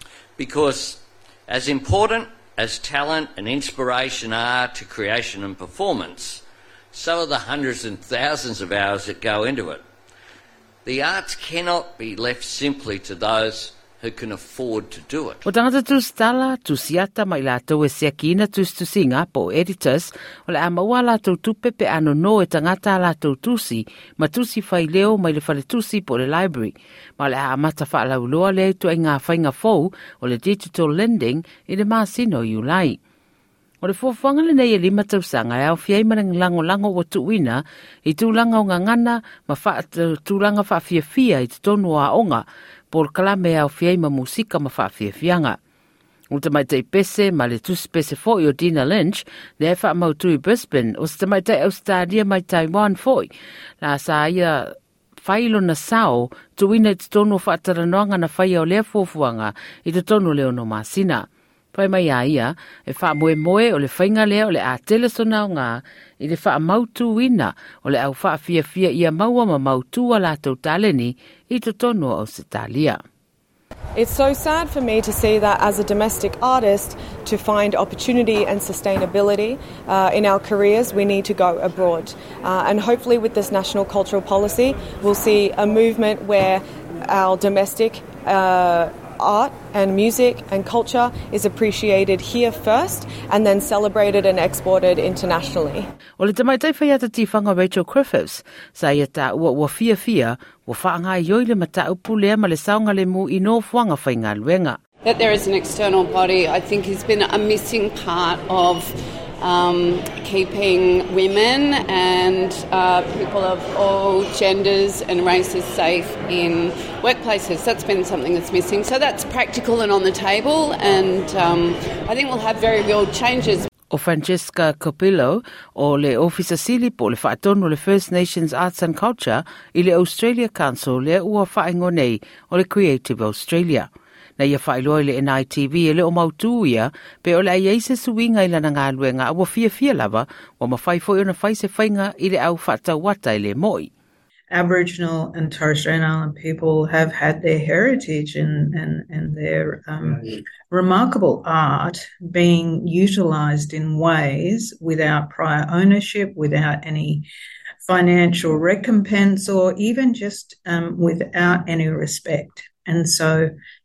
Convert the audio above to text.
Because as important as talent and inspiration are to creation and performance, so are the hundreds and thousands of hours that go into it. The arts cannot be left simply to those who can afford to do it. O tangata tu stala, tu siata mai la tau e sea kina tu stu singa po editors, o le amaua la tau tupe pe ano no e tangata la tau tusi, ma tusi fai leo mai le fale tusi po le library, ma le amata fa la uloa le tu e ngā whainga fou o le digital lending i le māsino i ulai. O le fuafuanga le nei e lima tausanga e au fiai marang lango lango o tuwina i tūlanga o ngangana ma tūlanga fa fia fia i te tonu a onga por kalame o fiai ma musika ma fa fia fianga. O te mai tei pese ma le tusi pese fo i o Dina Lynch le e wha i Brisbane o te mai tei Australia mai Taiwan foi. La sa ia whailo na sao tu wina i te tonu whaataranoanga na whaia o lea fuafuanga i te tonu leo no masina. Pai mai ia, e o le lea o le a i le o le au ia maua ma mautu a lātou taleni i o se talia. It's so sad for me to see that as a domestic artist, to find opportunity and sustainability uh, in our careers, we need to go abroad. Uh, and hopefully, with this national cultural policy, we'll see a movement where our domestic uh, art and music and culture is appreciated here first and then celebrated and exported internationally. O le tamai tai whaiata tifanga Rachel Griffiths, sa ia ta ua ua fia fia, ua whaanga i le mata upu lea ma le saunga le mu i no fuanga whainga luenga. That there is an external body, I think, has been a missing part of um, keeping women and uh, people of all genders and races safe in workplaces. That's been something that's missing. So that's practical and on the table, and um, I think we'll have very real changes. O Franchesca Cubillo o le ofisa sili po le whaatonu le First Nations Arts and Culture i le Australia Council le ua whaingo nei o le Creative Australia. Na ia whailoa le NITV e mautu ia, pe ai suinga i lana ngā fia fia lava, wa ma whai se whainga i le au i le moi. Aboriginal and Torres Strait Island people have had their heritage and, and, and their um, remarkable art being utilised in ways without prior ownership, without any financial recompense, or even just um, without any respect. And so